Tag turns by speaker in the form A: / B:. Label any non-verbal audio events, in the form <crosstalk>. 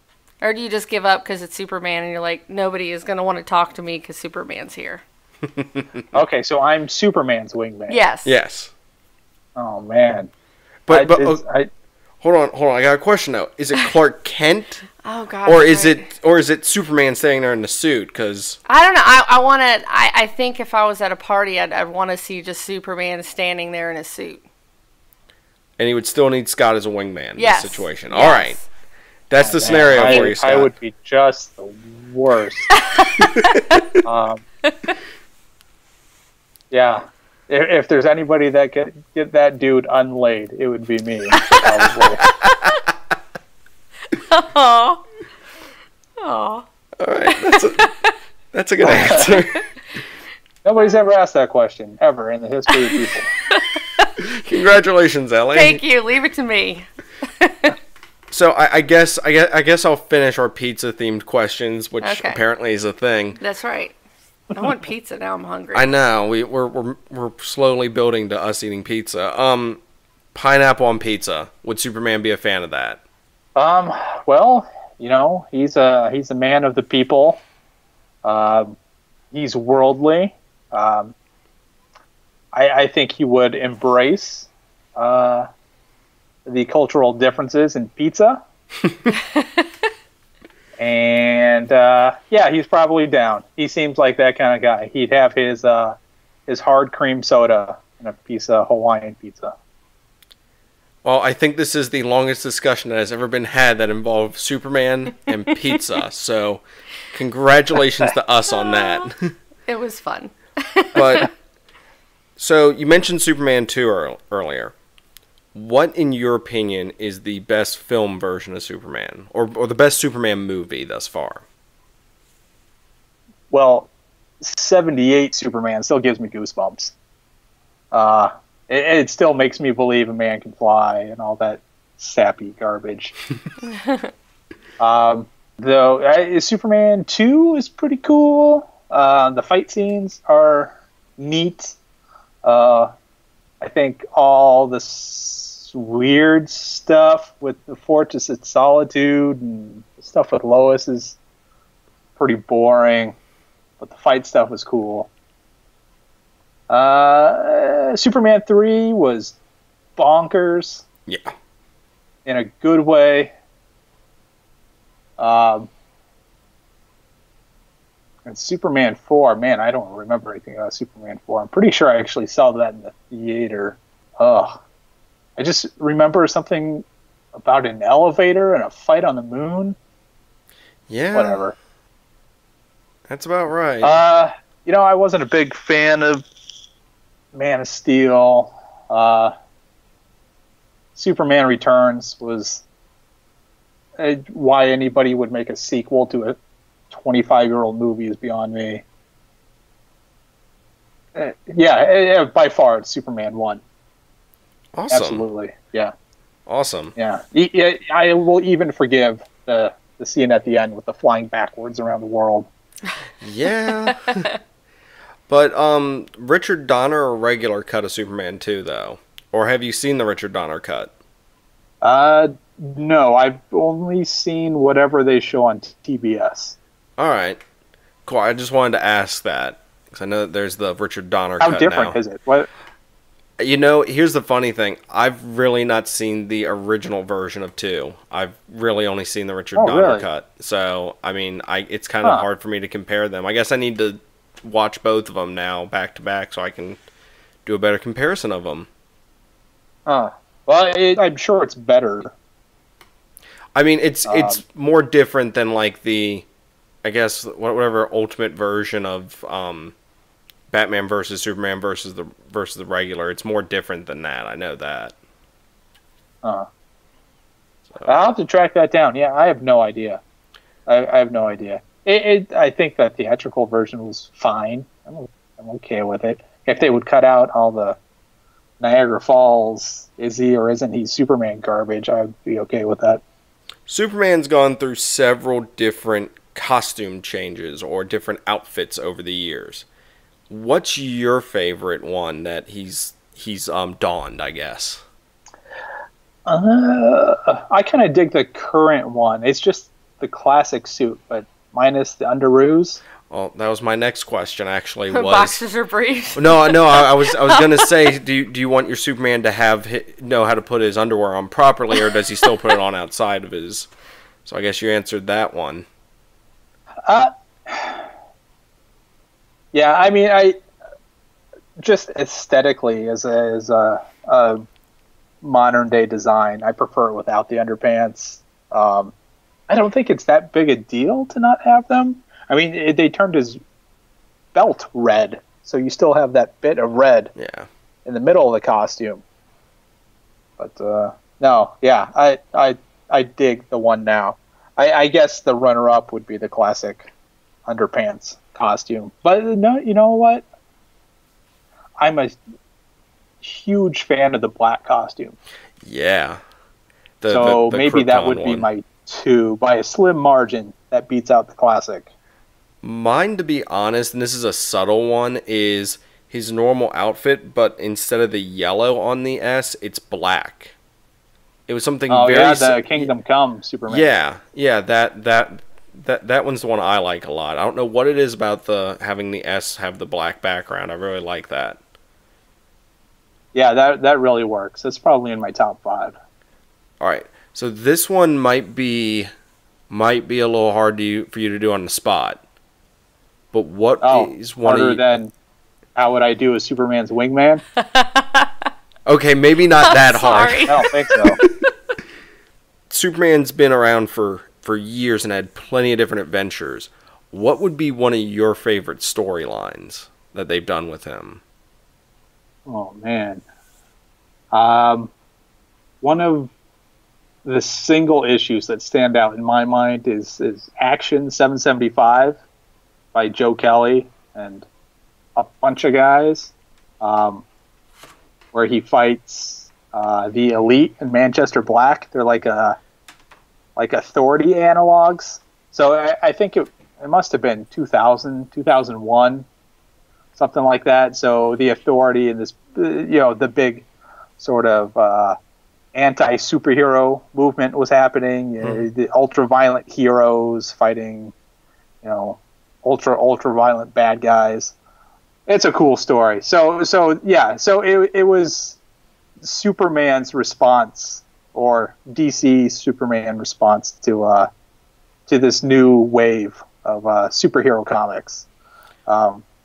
A: Or do you just give up because it's Superman and you're like, nobody is going to want to talk to me because Superman's here? <laughs>
B: Okay, so I'm Superman's wingman.
A: Yes.
C: yes,
B: Oh man.
C: but
B: I,
C: but
B: it's-
C: oh,
B: I,
C: hold on, hold on. I got a question though. Is it <laughs> Clark Kent
A: Oh, God.
C: or is
A: right.
C: it or is it Superman staying there in the suit? Because
A: I don't know. I, I want to. I, I think if I was at a party, I'd, I'd want to see just Superman standing there in a suit.
C: And he would still need Scott as a wingman in
A: Yes.
C: this situation.
A: Yes.
C: All right, that's the scenario
B: I,
C: for you, Scott.
B: I would be just the worst. <laughs> um, yeah. If, if there's anybody that could get that dude unlaid, it would be me. <laughs>
A: Oh. Oh.
C: All right, that's a, that's a good <laughs> answer.
B: Nobody's ever asked that question ever in the history of people.
C: Congratulations, Ellie.
A: Thank you. Leave it to me. <laughs>
C: So I, I guess I guess I guess I'll finish our pizza themed questions, which
A: Okay.
C: apparently is a thing.
A: That's right. I want pizza now. I'm hungry.
C: I know we we're, we're we're slowly building to us eating pizza. Um, pineapple on pizza. Would Superman be a fan of that?
B: Um, well, you know, he's a he's a man of the people. Um, he's worldly. Um, I, I think he would embrace uh, the cultural differences in pizza. <laughs> and uh, yeah, he's probably down. He seems like that kind of guy. He'd have his uh, his hard cream soda and a piece of Hawaiian pizza.
C: Well, I think this is the longest discussion that has ever been had that involved Superman and <laughs> pizza. So, congratulations to us on that.
A: it was fun.
C: but so you mentioned Superman 2 earlier. What, in your opinion, is the best film version of Superman, or or the best Superman movie thus far?
B: well, 78 Superman still gives me goosebumps. Uh, it, it still makes me believe a man can fly and all that sappy garbage. <laughs> <laughs> um, though uh, Superman 2 is pretty cool. Uh, the fight scenes are neat. Uh, I think all this weird stuff with the Fortress of Solitude and stuff with Lois is pretty boring but the fight stuff was cool. Uh, Superman 3 was bonkers
C: Yeah.
B: in a good way. Um, and Superman 4, man, I don't remember anything about Superman 4. I'm pretty sure I actually saw that in the theater. Ugh. I just remember something about an elevator and a fight on the moon.
C: Yeah,
B: Whatever.
C: That's about right.
B: Uh, you know, I wasn't a big fan of Man of Steel. Uh, Superman Returns was uh, why anybody would make a sequel to a 25 year old movie is beyond me. Uh, yeah, uh, by far, it's Superman 1.
C: awesome.
B: Absolutely. Yeah.
C: Awesome.
B: Yeah. Yeah, I will even forgive the, the scene at the end with the flying backwards around the world.
C: Yeah. <laughs> but um Richard Donner a regular cut of Superman 2 though. Or have you seen the Richard Donner cut?
B: Uh, no, I've only seen whatever they show on TBS.
C: All right. Cool. I just wanted to ask that cuz I know that there's the Richard Donner
B: How different
C: now.
B: is it? What?
C: You know, here's the funny thing. I've really not seen the original version of 2. I've really only seen the Richard
B: Oh,
C: Donner
B: really?
C: cut. So, I mean, I it's kind of
B: Huh.
C: hard for me to compare them. I guess I need to watch both of them now back to back so I can do a better comparison of them.
B: Uh, well, it, I'm sure it's better.
C: I mean, it's it's
B: Um,
C: more different than like the, I guess whatever ultimate version of um, Batman versus Superman versus the versus the regular. It's more different than that. I know that.
B: Uh,
C: So-
B: I'll have to track that down. Yeah, I have no idea. I, I have no idea. It, it, I think the theatrical version was fine. I'm, I'm okay with it. If they would cut out all the Niagara Falls, is he or isn't he Superman garbage, I'd be okay with that.
C: Superman's gone through several different costume changes or different outfits over the years. What's your favorite one that he's he's um donned? I guess.
B: Uh, I kind of dig the current one. It's just the classic suit, but minus the underoos.
C: Well, that was my next question. Actually, <laughs> was
A: Boxers or briefs. <laughs>
C: No, no, I, I was I was gonna say, <laughs> do you, do you want your Superman to have hi- know how to put his underwear on properly, or does he still put it on outside of his? So I guess you answered that one.
B: Uh, yeah, I mean, I just aesthetically as a, as a, a modern day design, I prefer it without the underpants. Um, I don't think it's that big a deal to not have them. I mean, it, they turned his belt red, so you still have that bit of red
C: Yeah,
B: in the middle of the costume. But uh, no, yeah, I I I dig the one now. I, I guess the runner up would be the classic underpants costume. But uh, no, you know what? I'm a huge fan of the black costume,
C: yeah. The,
B: so
C: the- the
B: maybe that
C: Krypton
B: would be my two by a slim margin. That beats out the classic.
C: Mine, to be honest, and this is a subtle one, is his normal outfit, but instead of the yellow on the S, it's black. It was something
B: Oh
C: very
B: yeah, the Kingdom Come Superman.
C: Yeah, yeah, that that that that one's the one I like a lot. I don't know what it is about the having the S have the black background. I really like that.
B: yeah, that that really works. That's probably in my top five.
C: All right, so this one might be might be a little hard to you, for you to do on the spot. But what
B: oh, is
C: one?
B: harder
C: of you,
B: than how would I do as Superman's wingman? <laughs>
C: okay, maybe not that hard.
A: Sorry.
B: I don't think so. <laughs>
C: Superman's been around for for years and had plenty of different adventures. What would be one of your favorite storylines that they've done with him?
B: Oh man. Um, one of the single issues that stand out in my mind is is Action 775 by Joe Kelly and a bunch of guys, um, where he fights uh, the Elite and Manchester Black. They're like a like authority analogs. So I, I think it it must have been 2000 2001 something like that. So the authority and this, uh, you know, the big sort of uh, anti superhero movement was happening. You know, The ultra violent heroes fighting, you know, ultra ultra violent bad guys. It's a cool story. So so yeah. So it it was Superman's response or DC Superman response to uh to this new wave of uh, superhero comics. Um,